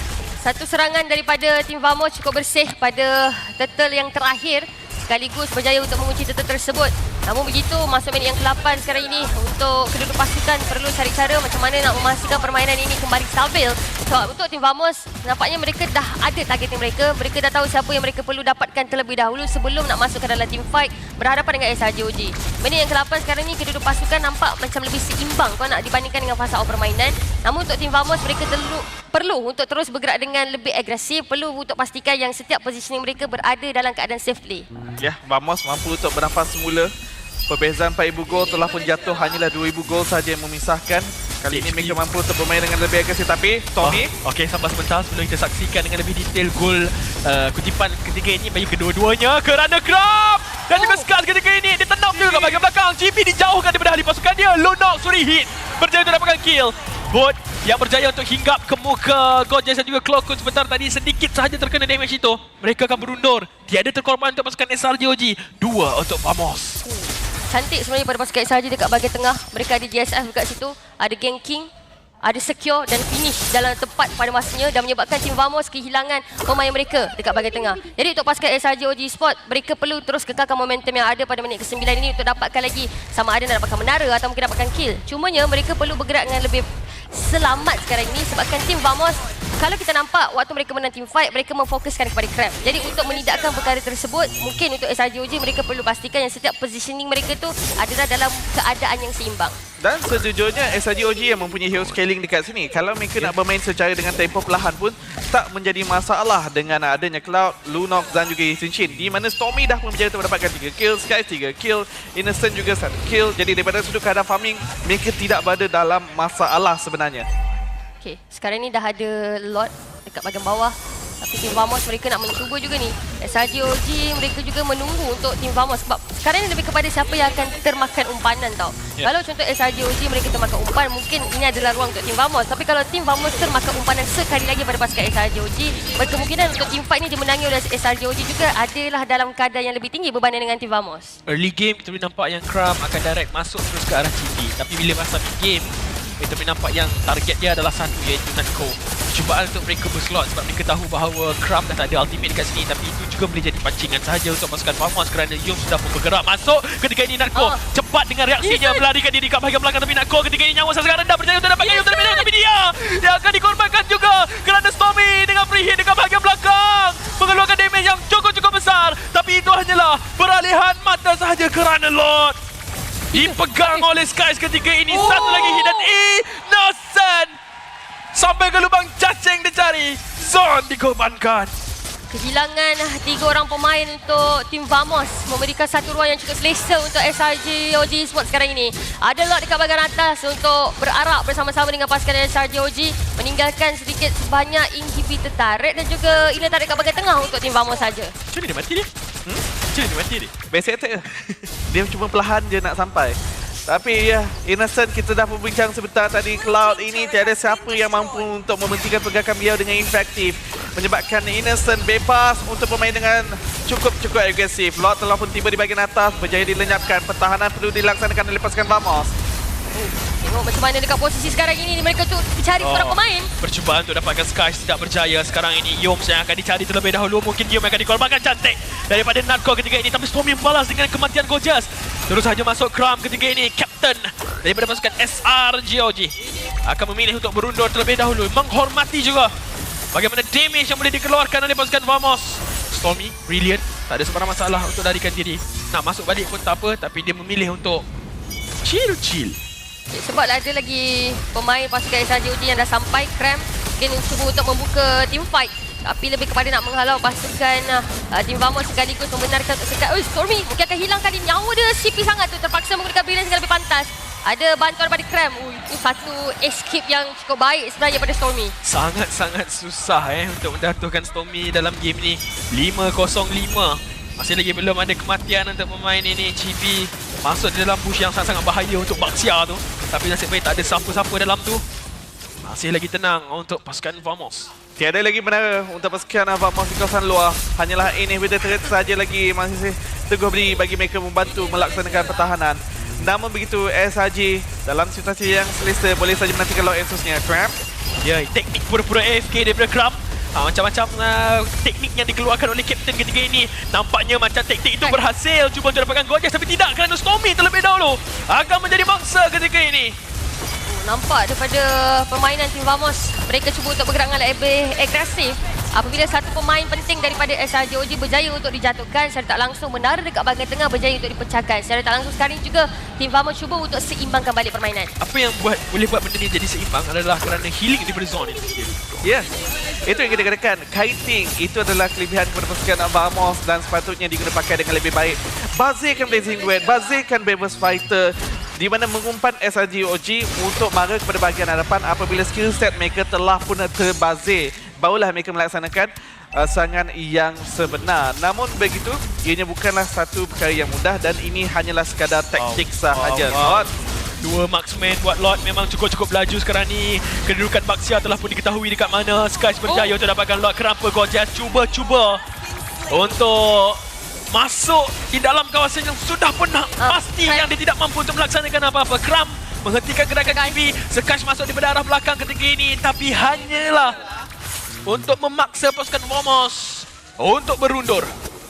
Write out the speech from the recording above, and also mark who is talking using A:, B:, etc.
A: Satu serangan daripada tim Vamos cukup bersih pada turtle yang terakhir sekaligus berjaya untuk mengunci turtle tersebut. Namun begitu, masuk minit yang ke-8 sekarang ini untuk kedua-dua pasukan perlu cari cara macam mana nak memastikan permainan ini kembali stabil. So, untuk tim Vamos, nampaknya mereka dah ada targeting mereka. Mereka dah tahu siapa yang mereka perlu dapatkan terlebih dahulu sebelum nak masuk ke dalam team fight berhadapan dengan SRJOG. Minit yang ke-8 sekarang ni kedua-dua pasukan nampak macam lebih seimbang kalau nak dibandingkan dengan fasa awal permainan. Namun untuk tim Vamos, mereka perlu perlu untuk terus bergerak dengan lebih agresif, perlu untuk pastikan yang setiap positioning mereka berada dalam keadaan safe play.
B: Ya, Vamos mampu untuk bernafas semula. Perbezaan 4,000 gol telah pun jatuh hanyalah 2,000 gol saja yang memisahkan. Kali ini mereka mampu untuk bermain dengan lebih agresif tapi Tommy
C: Oh, Okey, sabar sebentar sebelum kita saksikan dengan lebih detail gol uh, kutipan ketiga ini bagi kedua-duanya kerana Krab dan juga
A: Oh.
C: Skulls ketika ini ditendang juga ke bahagian belakang. GB dijauhkan daripada ahli pasukan dia. Lunok suri hit. Berjaya untuk dapatkan kill. Bot yang berjaya untuk hinggap ke muka Gorgeous dan juga Clockwood sebentar tadi sedikit sahaja terkena damage itu. Mereka akan berundur. Tiada terkorban untuk pasukan SRJOG. Dua untuk Vamos.
A: Cantik sebenarnya pada pasukan SRJ dekat bahagian tengah. Mereka ada GSF dekat situ, ada ganking, ada secure dan finish dalam tepat pada masanya dan menyebabkan tim Vamos kehilangan pemain mereka dekat bahagian tengah. Jadi untuk pasukan SRJ OG Sport, mereka perlu terus kekalkan momentum yang ada pada minit ke-9 ini untuk dapatkan lagi sama ada nak dapatkan menara atau mungkin dapatkan kill. Cumanya mereka perlu bergerak dengan lebih selamat sekarang ini sebabkan tim Vamos kalau kita nampak waktu mereka menang team fight mereka memfokuskan kepada Crab. Jadi untuk menidakkan perkara tersebut mungkin untuk SRJOG mereka perlu pastikan yang setiap positioning mereka tu adalah dalam keadaan yang seimbang.
B: dan sejujurnya SRGOG yang mempunyai hero scaling dekat sini. Kalau mereka nak bermain secara dengan tempo perlahan pun tak menjadi masalah dengan adanya Cloud, Lunox dan juga Yisin Shin. Di mana Stormy dah pun berjaya untuk mendapatkan 3 kill, Sky 3 kill, Innocent juga 1 kill. Jadi daripada sudut keadaan farming, mereka tidak berada dalam masalah sebenarnya.
A: Okey, sekarang ni dah ada lot dekat bahagian bawah. Tapi tim Vamos mereka nak mencuba juga ni. SRJOG mereka juga menunggu untuk tim Vamos sebab sekarang ni lebih kepada siapa yang akan termakan umpanan tau.
C: Ya.
A: Kalau contoh SRJOG mereka termakan umpan, mungkin ini adalah ruang untuk tim Vamos. Tapi kalau tim Vamos termakan umpanan sekali lagi pada pasukan SRJOG, berkemungkinan untuk tim fight ni dimenangi oleh SRJOG juga adalah dalam keadaan yang lebih tinggi berbanding dengan tim Vamos.
C: Early game kita boleh nampak yang Kram akan direct masuk terus ke arah Chibi. Tapi bila masa mid game, eh, tapi nampak yang target dia adalah satu iaitu Natko cubaan untuk mereka berslot sebab mereka tahu bahawa Kram dah tak ada ultimate dekat sini tapi itu juga boleh jadi pancingan sahaja untuk pasukan Famos kerana Yum sudah pun bergerak. Masuk ketika ini Natko
A: Ah.
C: cepat dengan reaksinya melarikan diri kat bahagian belakang tapi Natko ketika ini nyawa sangat rendah berjaya untuk dapatkan Yum terlebih dahulu tapi dia dia akan dikorbankan juga kerana Stormy dengan free hit dekat bahagian belakang. Mengeluarkan damage yang cukup-cukup besar tapi itu hanyalah peralihan mata sahaja kerana Lord dipegang oleh Skies ketika ini
A: Oh.
C: satu lagi hit dan Innocent sampai ke lubang cacing dicari Zon dikorbankan
A: Kehilangan tiga orang pemain untuk tim Vamos memberikan satu ruang yang cukup selesa untuk SRG OG Sports sekarang ini. Ada lot dekat bahagian atas untuk berarak bersama-sama dengan pasukan SRG OG meninggalkan sedikit sebanyak inhibitor turret dan juga ila turret dekat bahagian tengah untuk tim Vamos saja.
C: macam mana dia mati dia? Hmm? Mana dia mati dia?
B: Basic attack ke? Dia cuma perlahan je nak sampai. Tapi ya, Innocent kita dah berbincang sebentar tadi Cloud ini tiada siapa yang mampu untuk menghentikan pergerakan beliau dengan efektif Menyebabkan Innocent bebas untuk bermain dengan cukup-cukup agresif Lord telah pun tiba di bahagian atas berjaya dilenyapkan Pertahanan perlu dilaksanakan oleh pasukan Vamos
A: Tengok macam mana dekat posisi sekarang ini. Mereka tu cari oh. seorang pemain.
C: Percubaan untuk dapatkan Skies tidak berjaya Sekarang ini. Yoms yang akan dicari terlebih dahulu. Mungkin Yom akan dikorbankan. Cantik Daripada Narco ketika ini. Tapi Stormy membalas dengan kematian Gorgeous Terus saja masuk Kram ketika ini. Captain daripada pasukan SRGOG Akan memilih untuk berundur terlebih dahulu. Menghormati juga Bagaimana damage yang boleh dikeluarkan oleh pasukan Vamos. Stormy, brilliant. Tak ada sebarang masalah untuk larikan diri. Nak masuk balik pun tak apa Tapi dia memilih untuk Chill-chill
A: Sebab ada lagi pemain pasukan SRG OG yang dah sampai Cram mungkin cuba untuk membuka team fight tapi lebih kepada nak menghalau pasukan uh, tim Vamos sekaligus membenarkan sekat. Oh, Stormy mungkin akan hilang kali nyawa dia CP sangat tu terpaksa menggunakan balance yang lebih pantas. Ada bantuan daripada Cram. Oh, itu satu escape yang cukup baik sebenarnya pada Stormy.
C: Sangat-sangat susah eh untuk menjatuhkan Stormy dalam game ni 5-0-5 Masih lagi belum ada kematian untuk pemain ini Chibi masuk di dalam bush yang sangat-sangat bahaya untuk Baxia tu. Tapi nasib baik tak ada siapa-siapa dalam tu. Masih lagi tenang untuk pasukan Vamos.
B: Tiada lagi menara untuk pasukan Vamos di kawasan luar. Hanyalah inhibitor turret saja lagi masih teguh berdiri bagi mereka membantu melaksanakan pertahanan. Namun begitu SRG dalam situasi yang selesa boleh saja menantikan lawan Asusnya. Cramp.
C: Ya, teknik pura-pura AFK daripada Kram ha, Macam-macam uh, teknik yang dikeluarkan oleh Captain ketika ini. Nampaknya macam teknik itu berhasil. Cuba untuk dapatkan Gorgeous tapi tidak kerana Stormy terlebih dahulu. Akan menjadi mangsa ketika ini.
A: Nampak daripada permainan tim Vamos mereka cuba untuk bergerak dengan lebih agresif apabila satu pemain penting daripada SRJOG berjaya untuk dijatuhkan secara tak langsung menara dekat bahagian tengah berjaya untuk dipecahkan secara tak langsung sekarang juga tim Vamos cuba untuk seimbangkan balik permainan
C: Apa yang buat boleh buat benda ni jadi seimbang adalah kerana healing daripada zone ini
B: Ya, itu yang kita katakan. Kiting itu adalah kelebihan kepada pasukan Vamos dan sepatutnya diguna pakai dengan lebih baik. Bazirkan Blazing Duet, bazirkan Bravest Fighter di mana mengumpan SRG OG untuk mara kepada bahagian hadapan apabila skill set mereka telah pun terbazir. Barulah mereka melaksanakan uh, serangan yang sebenar. Namun begitu, ianya bukanlah satu perkara yang mudah dan ini hanyalah sekadar taktik sahaja.
C: wow.
B: Lord.
C: Dua marksman buat Lord memang cukup-cukup laju sekarang ni Kedudukan Baxia telah pun diketahui dekat mana Skies berjaya
A: Oh.
C: untuk dapatkan Lord Kenapa Gorgeous cuba-cuba Untuk masuk di dalam kawasan yang sudah pernah
A: Ah,
C: Pasti
A: Cram.
C: yang dia tidak mampu untuk melaksanakan apa-apa Kram menghentikan gerakan TV Sekash masuk daripada arah belakang ketika ini Tapi hanyalah untuk memaksa pasukan Vamos Untuk berundur